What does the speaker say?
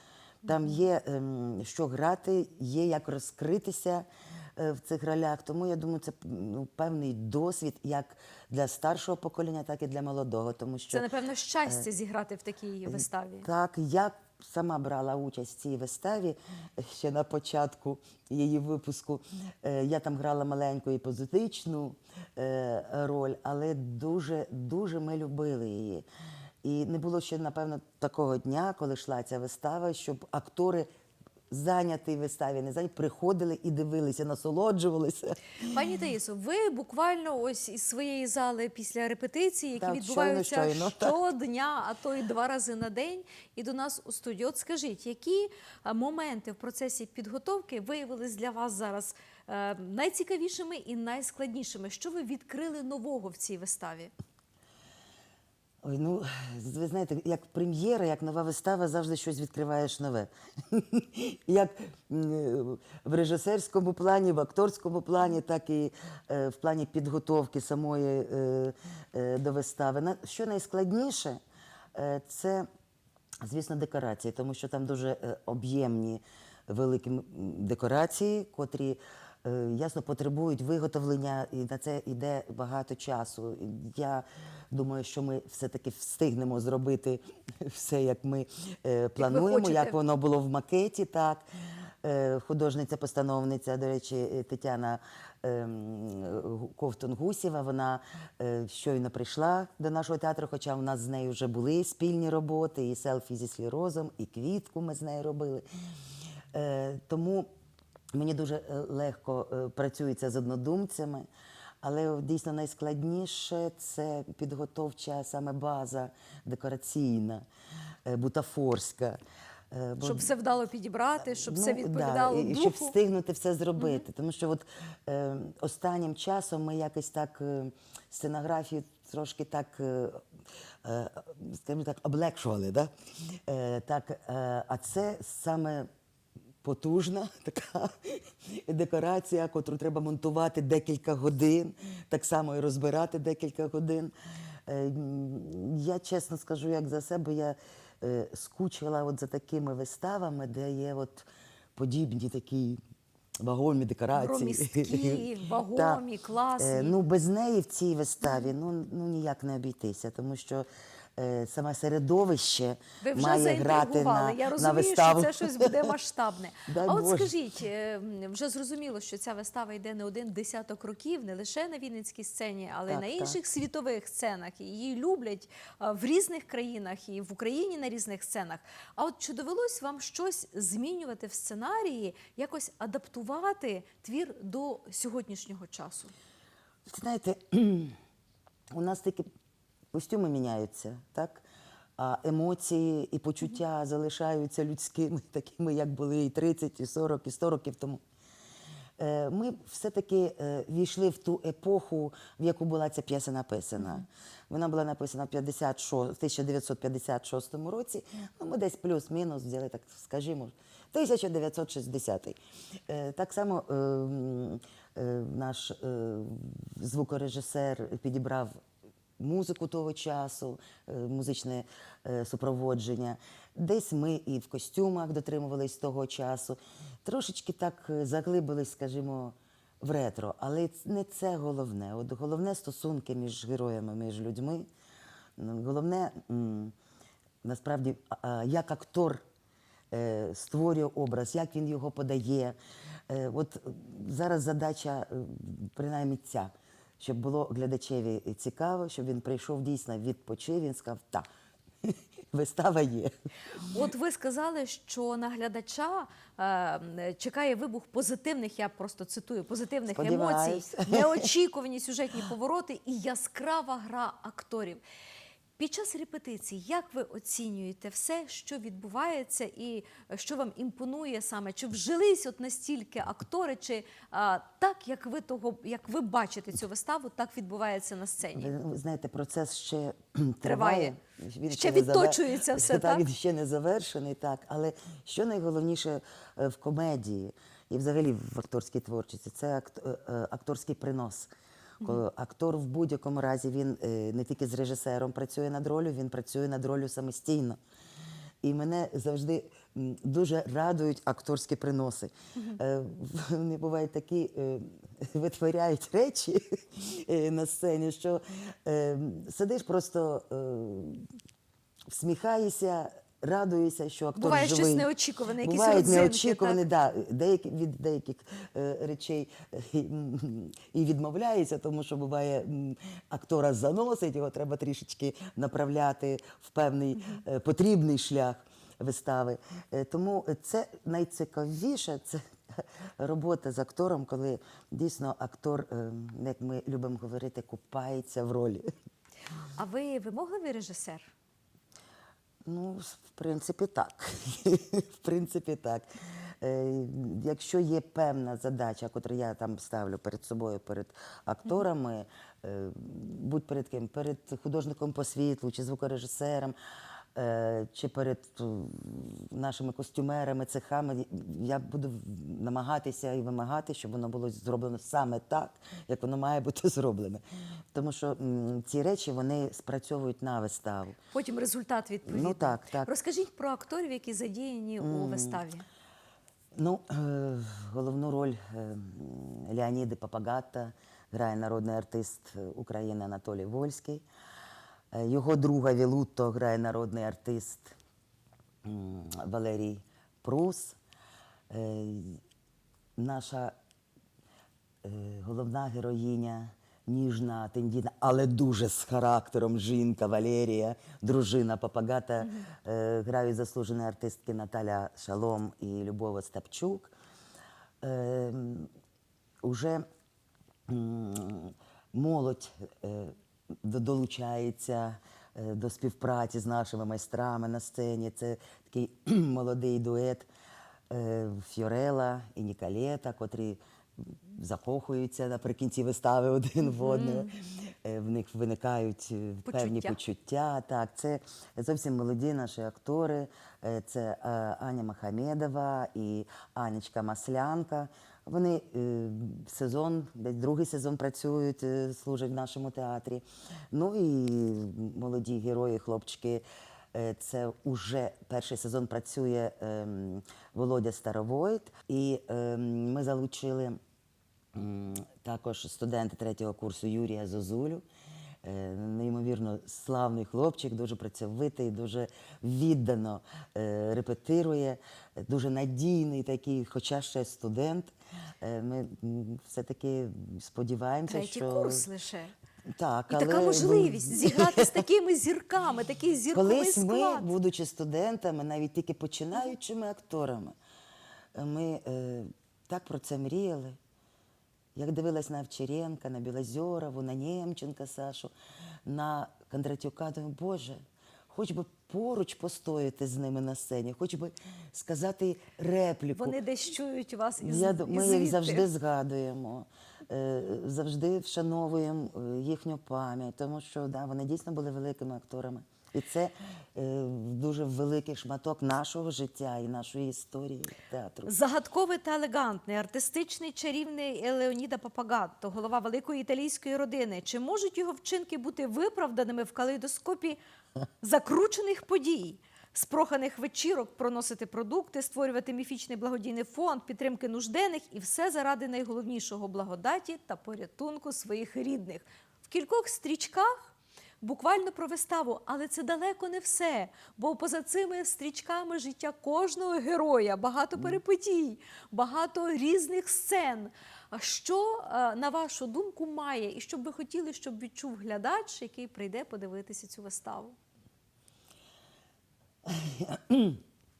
Там є ем, що грати, є як розкритися, е, в цих ролях. Тому я думаю, це ну, певний досвід як для старшого покоління, так і для молодого. Тому що Це, напевно, щастя зіграти в такій виставі. так, я сама брала участь в цій виставі ще на початку її випуску. Е, Я там грала маленьку і позитичну е, роль, але дуже, дуже ми любили її. І не було ще, напевно, такого дня, коли йшла ця вистава, щоб актори зайняті в виставі, не зайняті, приходили і дивилися, насолоджувалися. Пані Таїсо, ви буквально ось із своєї зали після репетиції, які Так, відбуваються щойно, щойно, так. щодня, а то й два рази на день, і до нас у студію. От скажіть, які моменти в процесі підготовки виявились для вас зараз е, найцікавішими і найскладнішими? Що ви відкрили нового в цій виставі? Ой, ну ви знаєте, як прем'єра, як нова вистава, завжди щось відкриваєш нове. як в режисерському плані, в акторському плані, так і е, в плані підготовки самої е, е, до вистави. Що найскладніше, це, звісно, декорації, тому що там дуже об'ємні великі декорації, котрі. Е, Ясно, потребують виготовлення, і на це йде багато часу. Я думаю, що ми все-таки встигнемо зробити все, як ми е, плануємо, хочете. як воно було в макеті. Так. Е, Художниця-постановниця, до речі, Тетяна ем, Ковтун-Гусєва, вона щойно прийшла до нашого театру, хоча у нас з нею вже були спільні роботи, і селфі зі склерозом, і квітку ми з нею робили. Тому мені дуже е, легко е, працюється з однодумцями, але дійсно найскладніше це підготовча саме база декораційна, е, бутафорська. Бо- Щоб все вдало підібрати, щоб все Ну, відповідало да, і, і щоб встигнути все зробити. Тому що от, е, останнім часом ми якось так е, сценографію трошки так, е, скажімо так, облегшували. Да? Е, так, е, а це саме потужна така декорація, котру треба монтувати декілька годин, так само і розбирати декілька годин. Е, Я чесно скажу, як за себе, я е, скучила от за такими виставами, де є от подібні такі вагомі декорації. Громісткі, вагомі, класні. Е, Ну, без неї в цій виставі ну, ну ніяк не обійтися, тому що е, саме середовище Ви вже має грати на, Я на розумію, виставу. що це щось буде масштабне. Дай а от Боже. скажіть, е, вже зрозуміло, що ця вистава йде не один десяток років, не лише на Вінницькій сцені, але й Так, на так. інших світових сценах. І Її люблять а, в різних країнах і в Україні на різних сценах. А от чи довелось вам щось змінювати в сценарії, якось адаптувати твір до сьогоднішнього часу? Знаєте, у нас тільки костюми міняються, так? А емоції і почуття залишаються людськими, такими, як були і 30, і 40, і 100 років тому. Е, Ми все-таки е, війшли в ту епоху, в яку була ця п'єса написана. Вона була написана в 56, 1956 році. Ну, ми десь плюс-мінус взяли, так скажімо, 1960. Е, Так само е, е, наш звукорежисер підібрав музику того часу, е, музичне е, супроводження. Десь ми і в костюмах дотримувались того часу. Трошечки так е, заглибились, скажімо, в ретро. Але не це головне. От головне стосунки між героями, між людьми. Головне, насправді, як актор створює образ, як він його подає. От зараз задача, принаймні ця, щоб було глядачеві цікаво, щоб він прийшов дійсно відпочив, він сказав, так, вистава є. От ви сказали, що на глядача е, чекає вибух позитивних, я просто цитую, позитивних емоцій, неочікувані сюжетні повороти і яскрава гра акторів. Під час репетицій, як ви оцінюєте все, що відбувається, і е, що вам імпонує саме? Чи вжились от настільки актори, чи а, так, як ви того, як ви бачите цю виставу, так відбувається на сцені? Ви ви знаєте, процес ще Триває. триває. Він Ще завер- відточується все, так? Він ще не завершений, так. Але що найголовніше е, в комедії і взагалі в акторській творчості це е, акторський принос. Коли Актор в будь-якому разі він е, не тільки з режисером працює над ролью, він працює над ролью самостійно. І мене завжди дуже радують акторські приноси. Е, Вони бувають такі, е, витворяють речі на сцені, що сидиш просто всміхаєшся, радуєшся, що актор Буває щось неочікуване, якісь Бувають родзинки, неочікувані, да, деякі, від деяких е, речей е, і відмовляється, тому що буває м, актора заносить, його треба трішечки направляти в певний е, потрібний шлях вистави. Е, тому це найцікавіше, це робота з актором, коли дійсно актор, е, як ми любимо говорити, купається в ролі. А ви вимогливий режисер? Ну, в принципі, так. в принципі, так. Е, якщо є певна задача, яку я там ставлю перед собою, перед акторами, е, будь перед ким, перед художником по світлу чи звукорежисером, чи перед е, нашими костюмерами, цехами, я буду намагатися і вимагати, щоб воно було зроблено саме так, як воно має бути зроблене. Тому що ці речі вони спрацьовують на виставу. Потім результат відповідний. Ну, так, так. Розкажіть про акторів, які задіяні у виставі. Ну, е, головну роль е, Леоніди Папагатта грає народний артист е, України Анатолій Вольський. Е, Його друга Вілутто грає народний артист Валерій Прус. Е, Наша е, головна героїня, ніжна, тендітна, але дуже з характером жінка Валерія, дружина Папагата. Грають заслужені артистки Наталя Шалом і Любов Остапчук. Уже молодь долучається е, до співпраці з нашими майстрами на сцені. Це такий молодий дует е, Фьорела і Ніколета, котрі закохуються наприкінці вистави один в одного. Е, В них виникають е, певні Почуття. почуття. Так, це зовсім молоді наші актори. Це Аня Махамедова і Анічка Маслянка. Вони е, сезон, десь другий сезон працюють, е, служать в нашому театрі. Ну і молоді герої, хлопчики. Е, Це вже перший сезон працює ем, Володя Старовойт, і ем, ми залучили також студента третього курсу Юрія Зозулю. Е, Неймовірно славний хлопчик, дуже працьовитий, дуже віддано е, репетирує, дуже надійний такий, хоча ще студент. Е, Ми все-таки сподіваємося, Третій що курс лише. так, І але така можливість зіграти з такими зірками, такий зірковий Колись ми, будучи студентами, навіть тільки починаючими акторами, ми е, так про це мріяли. Як дивилась на Овчаренка, на Білозорову, на Нємченка Сашу, на Кондратюка, думаю, Боже, хоч би поруч постояти з ними на сцені, хоч би сказати репліку. Вони десь чують вас із, Я, ми їх завжди згадуємо, е, завжди вшановуємо е, їхню пам'ять, тому що да, вони дійсно були великими акторами. І це е, дуже великий шматок нашого життя і нашої історії театру. Загадковий та елегантний, артистичний, чарівний Леоніда Папагатто, голова великої італійської родини. Чи можуть його вчинки бути виправданими в калейдоскопі закручених подій? Спроханих вечірок проносити продукти, створювати міфічний благодійний фонд, підтримки нужденних і все заради найголовнішого благодаті та порятунку своїх рідних. В кількох стрічках буквально про виставу, але це далеко не все. Бо поза цими стрічками життя кожного героя багато перипетій, багато різних сцен. А що, е, на вашу думку, має і що б ви хотіли, щоб відчув глядач, який прийде подивитися цю виставу?